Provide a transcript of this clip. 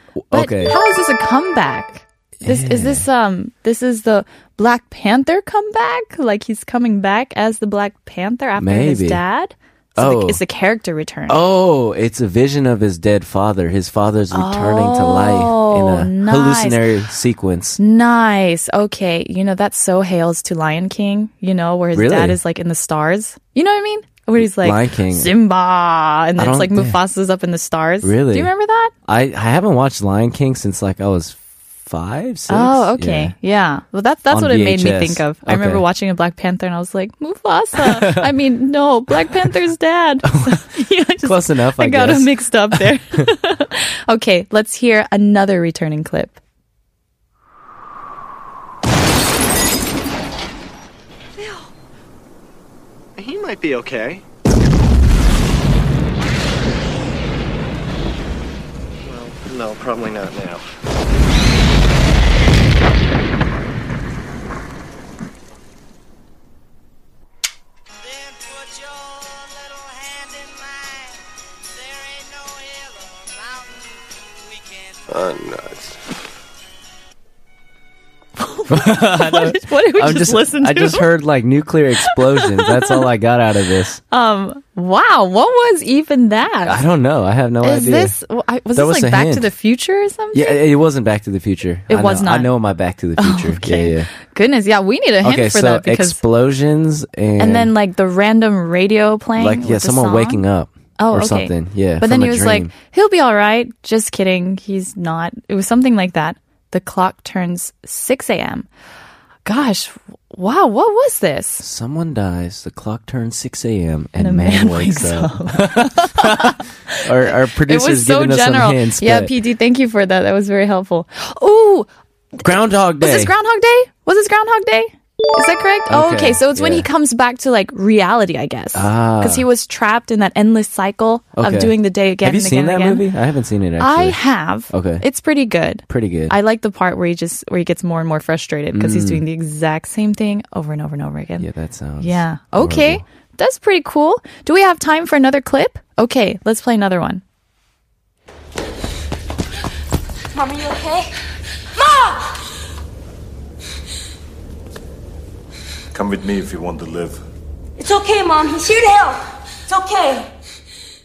But okay. how is this a comeback? This is this um this is the Black Panther comeback? Like he's coming back as the Black Panther after his Maybe. dad? So the, Oh. it's the character return. Oh, it's a vision of his dead father. His father's returning to life in a Oh, nice. hallucinatory sequence. Nice. Okay. You know, that so hails to Lion King, you know, where his Really? dad is like in the stars. You know what I mean? Where he's like Lion King. Simba and I then it's don't like think- Mufasa's up in the stars. Really? Do you remember that? I, I haven't watched Lion King since like I was five, six. Oh, okay. Yeah. Well, that's that's On what it made me VHS. think of. I Okay. remember watching a Black Panther and I was like, Mufasa. I mean, no, Black Panther's dad. Close enough, I, I got guess. him mixed up there. okay, let's hear another returning clip. He might be okay. Well, no, probably not now. I'm nuts. I know. did- what did we I'm just listen I to? just heard like nuclear explosions. That's all I got out of this. Um, wow, what was even that? I don't know. I have no Is idea. this I- was That this was like a Back to hint. the Future or something? Yeah, it it wasn't Back to the Future. It I was know- not. Oh, I know my Back to the Future. Yeah, yeah. Goodness, yeah, we need a hint okay, for so that because explosions and, and then like the random radio playing like yeah, with the someone song. waking up Oh, or okay. something. Yeah, But then from he a was dream. like, he'll be all right. Just kidding. He's not. It was something like that. The clock turns 6 a.m. gosh, wow, what was this? Someone dies, the clock turns 6 a.m., and, man, wakes, up. our, our producer's it was so giving us general. some hints. yeah, but PD, thank you for that. That was very helpful. Ooh, Groundhog Day. was this Groundhog Day? Was this Groundhog Day? Is that correct? Oh, Okay, okay, so it's when yeah. he comes back to like reality, I guess, Ah. because he was trapped in that endless cycle Okay. of doing the day again. Have you and seen again that and again. movie? I haven't seen it. I Actually, have. Okay. It's pretty good. pretty good. I like the part where he just where he gets more and more frustrated because he's Mm. doing the exact same thing over and over and over again. yeah, that sounds. Yeah. Okay. That's pretty cool. Do we have time for another clip? Okay, let's play another one. Mom, are you okay? Mom! Come with me if you want to live. It's okay, Mom. He's here to help. It's okay.